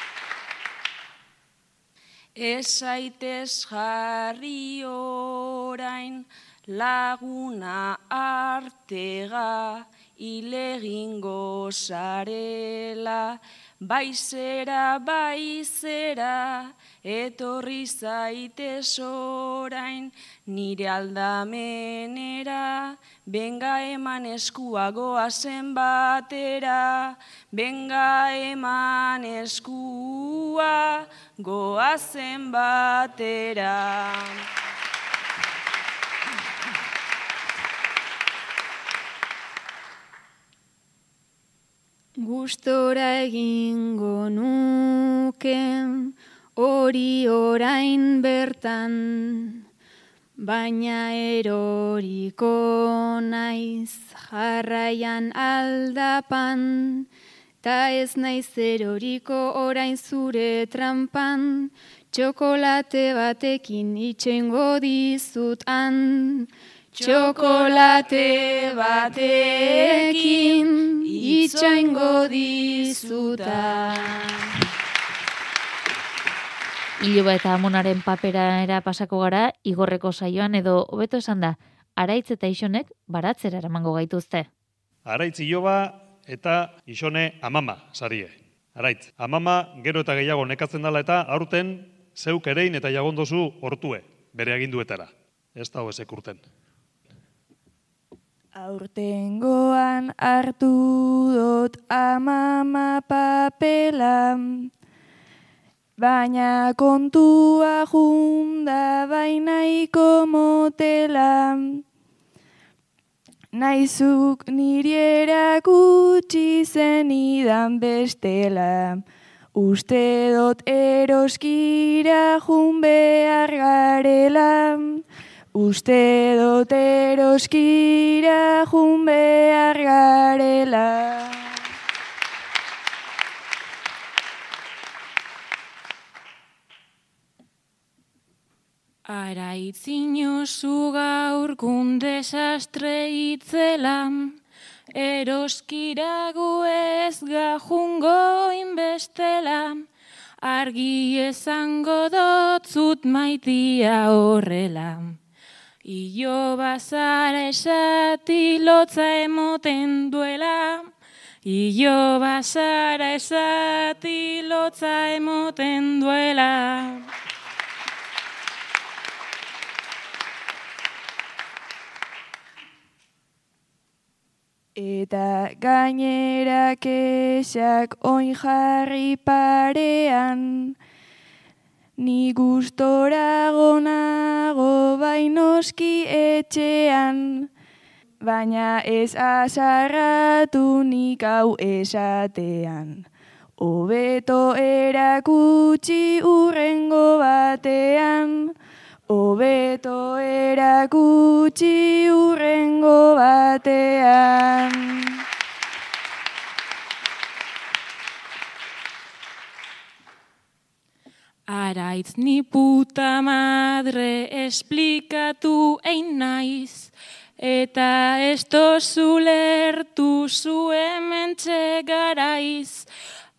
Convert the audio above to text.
Ezaitez jarri orain laguna artega ilegingo sarela, baizera, baizera, etorri zaitez orain nire aldamenera, benga eman eskua goazen batera, benga eman eskua goazen batera. Gustora egingo nuken hori orain bertan, baina eroriko naiz jarraian aldapan, ta ez naiz eroriko orain zure trampan, txokolate batekin itxengo dizutan. Txokolate batekin itxengo dizutan. Iloba eta amonaren papera era pasako gara, igorreko saioan edo hobeto esan da, araitz eta isonek baratzera eramango gaituzte. Araitz iloba eta isone amama, sarie. Araitz, amama gero eta gehiago nekatzen dela eta aurten zeuk erein eta jagondozu hortue, bere aginduetara. Ez da hozek urten. Aurtengoan hartu dut amama papela, baina kontua junda bainaiko motela. Naizuk niri erakutsi zenidan bestela, uste dut eroskira jun behar garela. Uste dut eroskira jun behar garela. Araitzinozu gaur desastre itzela, eroskirago ez gajungo inbestela, argi esango dotzut maitia horrela. Io bazara esati lotza emoten duela, Io bazara esati lotza emoten duela. Eta gainera kexak oin jarri parean, Ni gustora gonago bainoski etxean, baina ez azarratu nik hau esatean. Obeto erakutsi urrengo batean, Obeto erakutsi urrengo batean. Araitz ni puta madre esplikatu ein naiz, Eta ez tozu lertu zu hementxe garaiz,